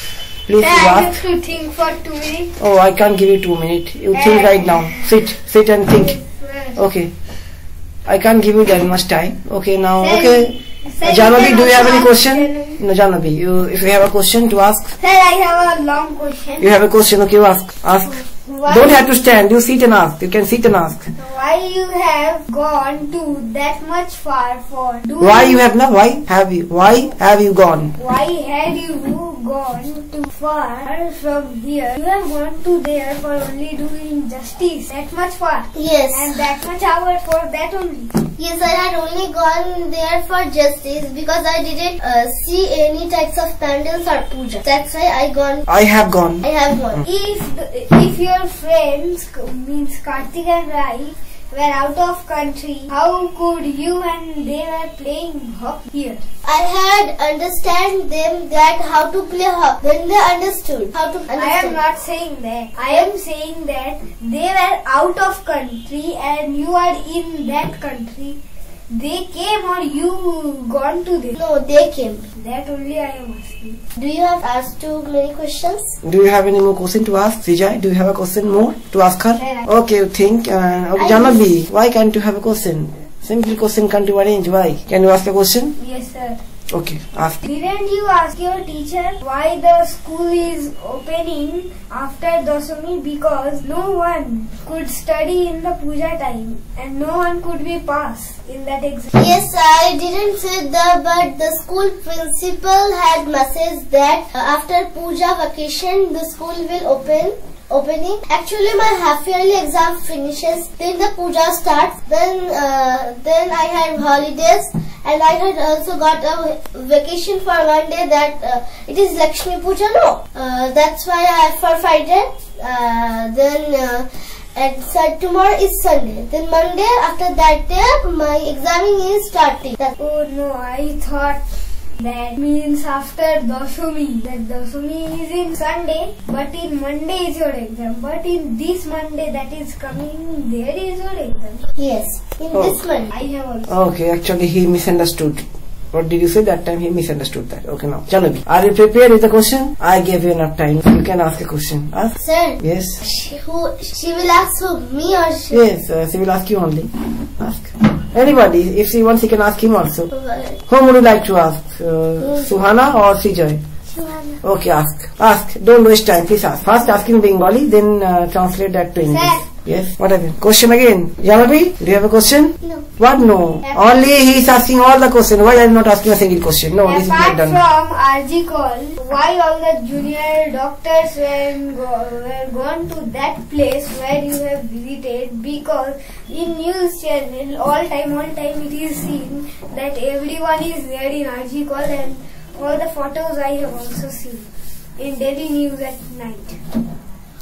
Please Sir, you I ask. have to think for two minutes. Oh, I can't give you two minutes. You think right now. Sit, sit and think. Okay. I can't give you that much time. Okay, now, Sir, okay. Sir, Janabi, do you have any question? ask- No, Janabi, you, if you have a question to ask, Sir, I have a long question. you have a question, okay, you ask. Ask. Why, Don't have to stand, you sit and ask. You can sit and ask. why you have gone to that much far for doing? Why you have not? Why have you? Why have you gone? Why had you gone too far from here? You have gone to there for only doing justice. That much far. Yes. And that much hour for that only. Yes, I had only gone there for justice because I didn't uh, see any types of pandals or puja. That's why I gone. I have gone. I have gone. If the, if your friends means Kartik and Rai were out of country, how could you and they were playing hockey here? I had understand them that how to play hockey. Then they understood how to understand. I am not saying that. I am saying that they were out of country and you are in that country. They came or you gone to them. No, they came. That only I am asking. Do you have asked too many questions? Do you have any more question to ask? Vijay, do you have a question more to ask her? Yeah. Okay, you think. Uh, okay, I Janabi, why can't you have a question? Simple question can't you arrange? Why? Can you ask a question? Yes, sir. Okay, ask. Didn't you ask your teacher why the school is opening after Dasami? Because no one could study in the puja time and no one could be passed in that exam. Yes, I didn't say that, but the school principal had message that uh, after puja vacation, the school will open. Opening. Actually, my half yearly exam finishes. Then the puja starts. Then, uh, then I have holidays, and I had also got a vacation for one day. That uh, it is Lakshmi Puja. No, uh, that's why I for five days. Uh, then. Uh, and so tomorrow is Sunday. Then Monday after that day my examining is starting. That- Oh no, I thought that means after Dasami. That Dasami is in Sunday, but in Monday is your exam. But in this Monday that is coming, there is your exam. yes, in Oh. this month. I have also. Okay, actually he misunderstood. What did you say that time? He misunderstood that. Okay, now. Janabi, are you prepared with the question? I gave you enough time. You can ask a question. Ask. Sir, Yes. she, who she will ask who me or she? Yes, uh, she will ask you only. Ask. Anybody, if she wants, she can ask him also. Whom would you like to ask? Uh, Suhana or Srijoy? Okay, ask. Ask. Don't waste time. Please ask. First ask in Bengali, then uh, translate that to English. Sir. Yes. What again? Question again. Janabi, do you have a question? No. What? No. Only he is asking all the question. Why are you not asking a single question? No, this is not Apart done. from RG Kar, why all the junior doctors were, go, were gone to that place where you have visited? Because in news channel, all time, all time it is seen that everyone is there in RG Kar and all the photos I have also seen in daily news at night.